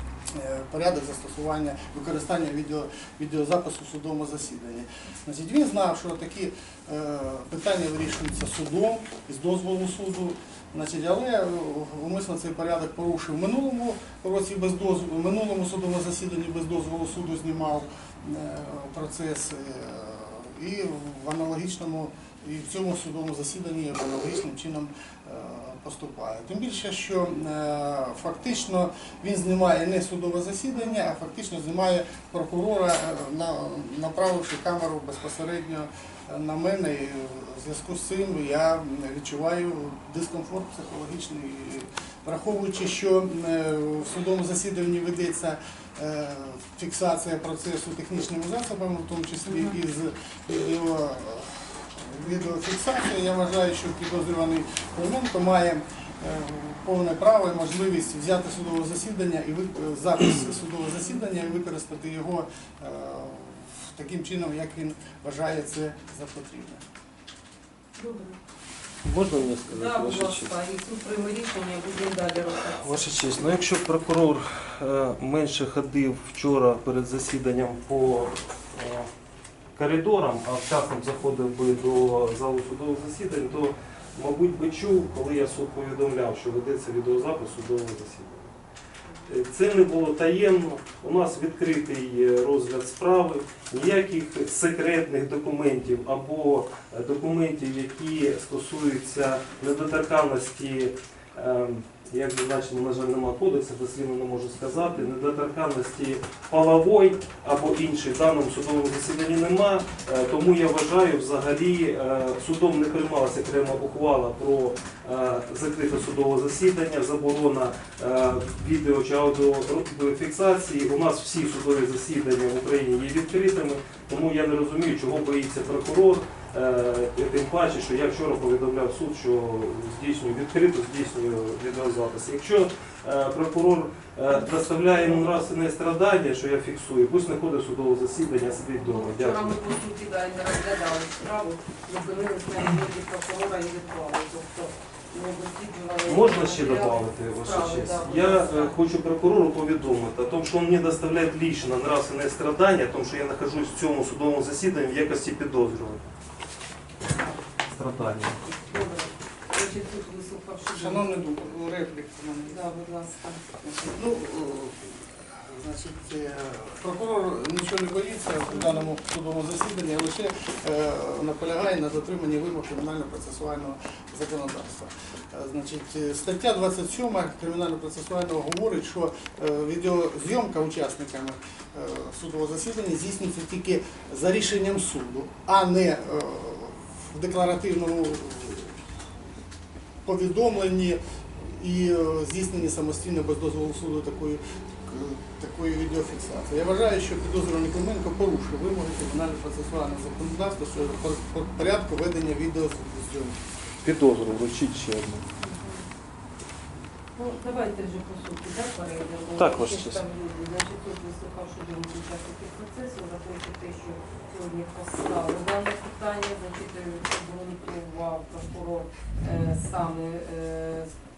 порядок застосування використання відео, відеозапису в судовому засіданні. Значить, він знав, що такі е, питання вирішуються судом із дозволу суду. Значить, але е, умисно цей порядок порушив минулому році без дозволу, минулому судовому засіданні без дозволу суду знімав е, процес е, і в аналогічному, і в цьому судовому засіданні аналогічним чином е, поступає. Тим більше, що е, фактично він знімає не судове засідання, а фактично знімає прокурора, е, на- направивши камеру безпосередньо е, на мене. І в зв'язку з цим я відчуваю дискомфорт психологічний, враховуючи, що в судовому засіданні ведеться фіксація процесу технічними засобами, в тому числі Мгм. із відео, відеофіксацією, я вважаю, що підозрюваний Клименко має е, повне право і можливість взяти судове засідання і е, запис судового засідання і використати його е, таким чином, як він вважає це за потрібне. Добре. Можна мені сказати, будь ваша честь? і суд прийме рішення, будемо далі рухатися. Ваша честь, ну якщо прокурор менше ходив вчора перед засіданням по коридорам, а часом заходив би до залу судових засідань, то, мабуть, би чув, коли я суд повідомляв, що ведеться відеозапис судового засідання. Е, Це не було таємно. У нас відкритий е, розгляд справи, ніяких секретних документів або е, документів, які стосуються недоторканності, як зазначено, на жаль, немає кодексу, дослівно не можу сказати, недоторканності полової або іншої в даному судовому засіданні нема. Е, Тому я вважаю, взагалі е, судом не приймалася окрема ухвала про е, закрите судове засідання, заборона відео чи аудіофіксації. У нас всі судові засідання в Україні є відкритими, тому я не розумію, чого боїться прокурор. Е, Тим паче, що я вчора повідомляв суд, що здійснюю відкрито, здійснюю відеозапис. Якщо е, прокурор е, доставляє йому нравственне страдання, що я фіксую, пусть не ходить в судове засідання, а сидить вдома. Вчора ми по суті да, не розглядали справу, на відповіді прокурора і відклали. Тобто. Можна ще додати, ваша честь? Я хочу прокурору повідомити о том, що він мені доставляє лично нравственне страдання, о том, що я нахожусь в цьому судовому засіданні в якості підозрюваного. Вислухавши. Шановний дух, реплік у мене. Да, будь ласка. Ну, е, значить, е, прокурор нічого не боїться в даному судовому засіданні, а лише е, наполягає на дотриманні вимог кримінально-процесуального законодавства. Значить, стаття 27 кримінально-процесуального говорить, що відеозйомка учасниками судового засідання здійснюється тільки за рішенням суду, а не в декларативному повідомленні і здійсненні здійснені самостійно без дозволу суду такої такої відеофіксації. Я вважаю, що підозрюваний Клименко порушив вимоги кримінального процесуального законодавства щодо пор- пор- порядку ведення відеозйомки. Підозру вручіть ще одну. Ну, давайте вже по суті, так, перейдемо. Так, Ваша честь. Значить, тут вислухавши думку учасників процесу, враховуючи те, що сьогодні поставили дане питання, значить, е, обґрунтував прокурор е, саме е,